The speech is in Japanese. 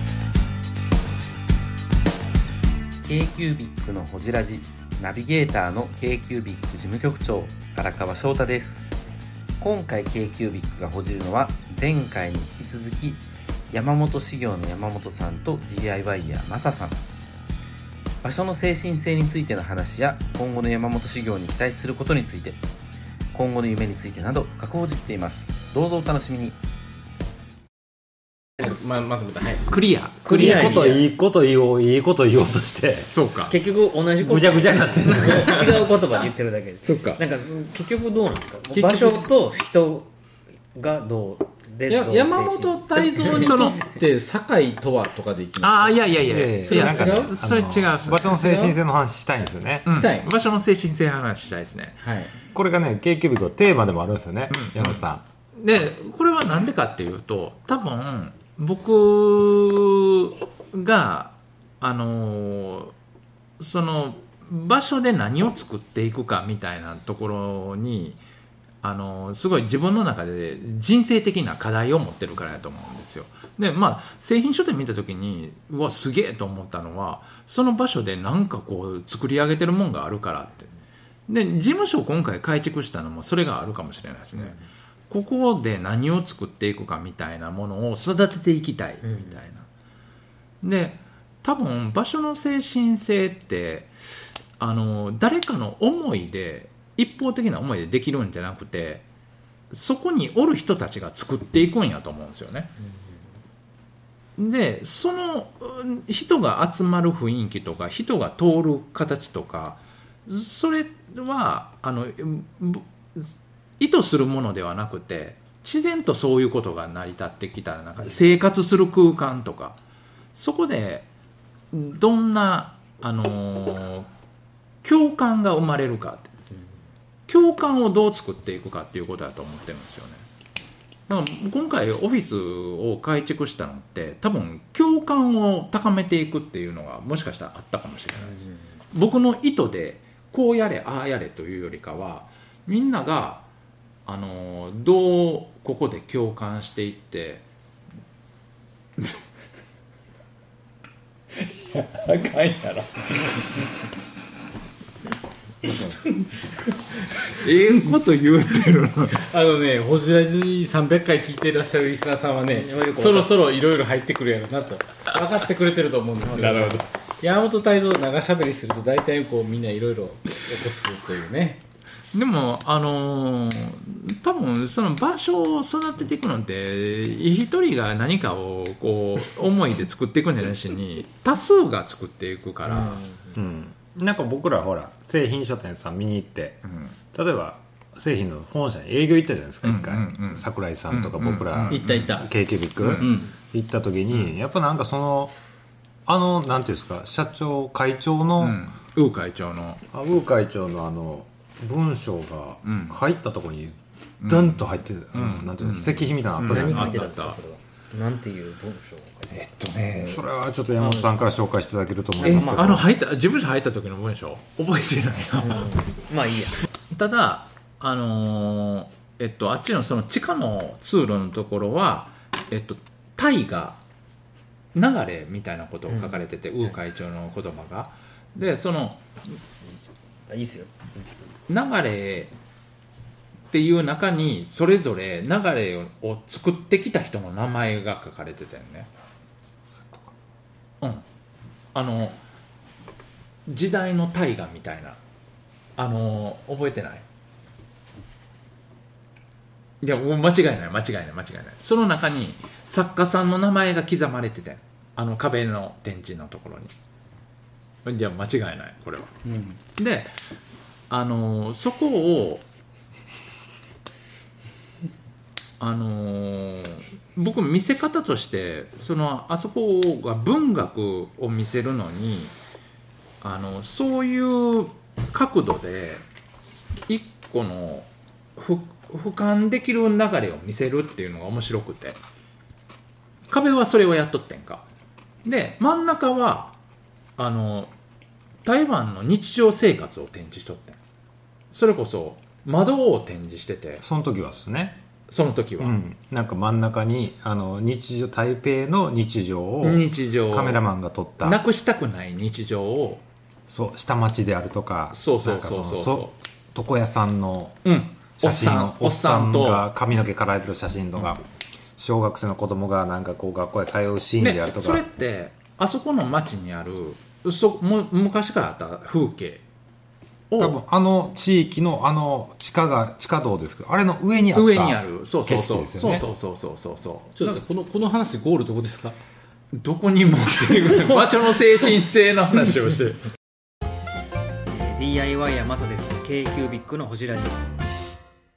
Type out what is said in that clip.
k q b i c のほじラジナビゲーターの k q b i c 事務局長荒川翔太です今回 k q b i c がほじるのは前回に引き続き山本修行の山本さんと DIY やマサさん場所の精神性についての話や今後の山本修行に期待することについて今後の夢についてなど過去をじっていますどうぞお楽しみにままとめたはいクリアクリアいいこといいこと言おういいこと言おうと してそうか結局同じことぐちゃぐちゃになってんの違う言葉で言ってるだけでそっかなんかその結局どうなんですか局場所と人がどうでやどう山本泰造にとって堺とはとかでいきまああいやいやいや、ええそれいや違違ううそれ違うあの場所の精神性の話したいんですよね、うんしたい場所の精神性の話したいですねすかはいこれがね k q b i c のテーマでもあるんですよね、うん山本さんでこれはなんでかっていうと多分僕があのーその場所で何を作っていくかみたいなところにあのーすごい自分の中で人生的な課題を持ってるからやと思うんですよでまあ製品書店見た時にうわすげえと思ったのはその場所で何かこう作り上げてるもんがあるからってで事務所を今回改築したのもそれがあるかもしれないですね、ここで何を作っていくかみたいなものを育てていきたいみたいな、で多分場所の精神性ってあの誰かの思いで一方的な思いでできるんじゃなくてそこにおる人たちが作っていくんやと思うんですよね。でそのうん人が集まる雰囲気とか人が通る形とかそれはあのぶ意図するものではなくて自然とそういうことが成り立ってきた中で生活する空間とかそこでどんな、あのー共感が生まれるかって共感をどう作っていくかっていうことだと思ってるんですよね。だから今回オフィスを改築したのって多分共感を高めていくっていうのがもしかしたらあったかもしれないです。僕の意図でこうやれああやれというよりかはみんながあのどうここで共感していってあかんやろええこと言うてるあのねホジラジ300回聞いていらっしゃるリスナーさんはねよくそろそろいろいろ入ってくるやろなと分かってくれてると思うんですけどなるほど山本泰造長しゃべりすると大体こうみんないろいろ起こすというねでもあの多分その場所を育てていくのって一人が何かをこう思いで作っていくんじゃないし に多数が作っていくから、うん、なんか僕らほら製品書店さん見に行ってうん例えば製品の本社に営業行ったじゃないですかうん一回、うんうん桜井さんとか僕ら、うん行った行った、 k q b i c うん行った時に、やっぱなんかそのあのなんていうんですか社長会長の、うん、ウー会長のあウー会長のあの文章がうん入ったところにダンと入って、あのうんなんていうのうん石碑みたいなのあったじゃない何です書いてるか、んですあかったそれはなんていう文章えっとねそれはちょっと山本さんから紹介していただけると思いえますけど、あの入った事務所入った時の文章覚えてない なまあいいやただあのーえっとあっちのその地下の通路のところはえっとタイが流れみたいなことを書かれてて、ウー会長の言葉がでそのあいいっすよ流れっていう中にそれぞれ流れを作ってきた人の名前が書かれてたよねうんあの時代の大河みたいなあの覚えてないいやもう間違いない間違いない間違いないその中に作家さんの名前が刻まれててあの壁の展示のところにいや間違いないこれはうん、であのーそこをあのー僕見せ方としてそのあそこが文学を見せるのにあのそういう角度で一個のふ俯瞰できる流れを見せるっていうのが面白くて壁はそれをやっとってんかで真ん中はあの台湾の日常生活を展示しとってんそれこそ窓を展示しててその時はですねその時は、うん、なんか真ん中にあの日常台北の日常を日常カメラマンが撮ったなくしたくない日常をそう下町であるとかそうそうそうそうなんかの床屋さんのうん写おっさ真んをおっさんがと髪の毛からえてる写真とか、小学生の子供がなんかこう学校へ通うシーンであるねとそか、れってあそこの町にあるそむ昔からあった風景多分をあの地域のあの地下が地下道ですけどあれの上にあった上にあるそうそうそう景色ですよねそうそうそうそうそうちょっと待ってこのこの話ゴールどこですかどこにもっていう場所の精神性の話をしてる DIY やマサです k q b i c のほじラジ